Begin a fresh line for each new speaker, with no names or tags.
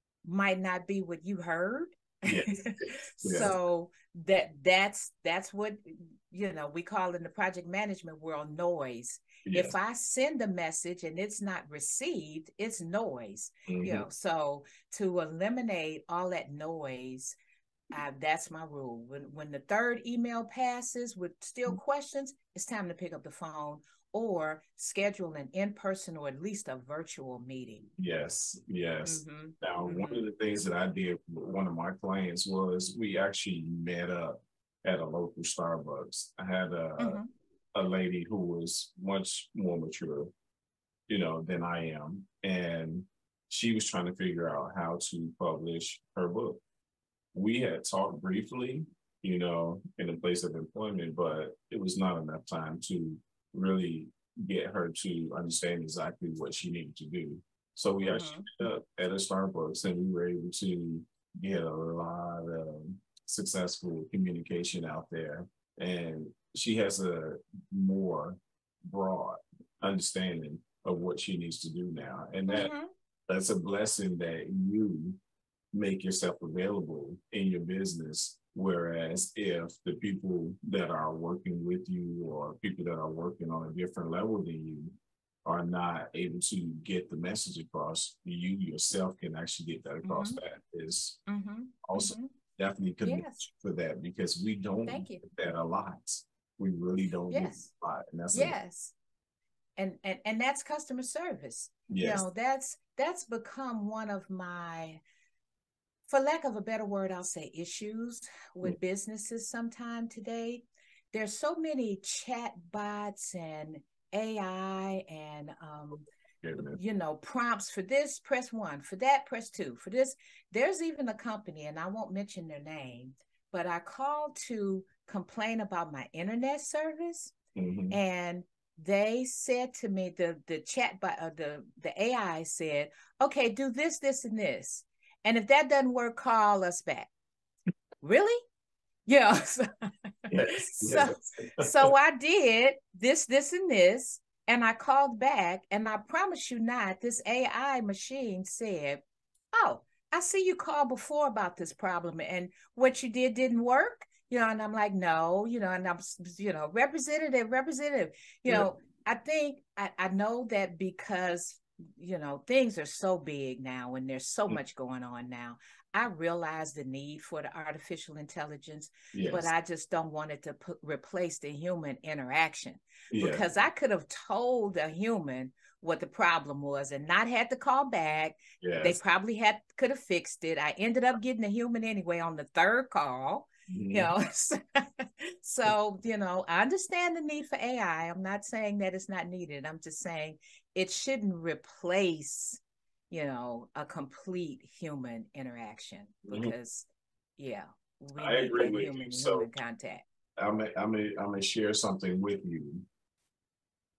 might not be what you heard. Yes. so that that's that's what you know we call in the project management world noise if i send a message and it's not received it's noise mm-hmm. you know so to eliminate all that noise uh, that's my rule when when the third email passes with still mm-hmm. questions it's time to pick up the phone or schedule an in-person or at least a virtual meeting
yes yes mm-hmm. now mm-hmm. one of the things that i did with one of my clients was we actually met up at a local starbucks i had a mm-hmm a lady who was much more mature, you know, than I am. And she was trying to figure out how to publish her book. We had talked briefly, you know, in a place of employment, but it was not enough time to really get her to understand exactly what she needed to do. So we mm-hmm. actually ended up at a Starbucks and we were able to get a lot of successful communication out there. And she has a more broad understanding of what she needs to do now. And that mm-hmm. that's a blessing that you make yourself available in your business. Whereas if the people that are working with you or people that are working on a different level than you are not able to get the message across, you yourself can actually get that across. Mm-hmm. That is mm-hmm. also mm-hmm. definitely commit yes. for that because we don't Thank you. that a lot we really don't
yes.
And that's
yes. A- and, and and that's customer service. Yes. You know, that's that's become one of my for lack of a better word, I'll say issues with mm-hmm. businesses sometime today. There's so many chat bots and AI and um, you know, prompts for this, press one, for that, press two, for this. There's even a company, and I won't mention their name, but I called to complain about my internet service mm-hmm. and they said to me the the chat bot uh, the the AI said, "Okay, do this, this, and this, and if that doesn't work, call us back." really? Yeah. So, yes, so, yes. so I did this, this, and this. And I called back, and I promise you not, this AI machine said, Oh, I see you called before about this problem, and what you did didn't work. You know, and I'm like, no, you know, and I'm, you know, representative, representative. You yeah. know, I think I, I know that because you know things are so big now and there's so mm. much going on now i realize the need for the artificial intelligence yes. but i just don't want it to put, replace the human interaction yeah. because i could have told a human what the problem was and not had to call back yes. they probably had could have fixed it i ended up getting a human anyway on the third call mm-hmm. you know so you know i understand the need for ai i'm not saying that it's not needed i'm just saying it shouldn't replace you know a complete human interaction mm-hmm. because mm-hmm. yeah
we I agree with human, you. So human contact I'm a, I'm a, I'm gonna share something with you.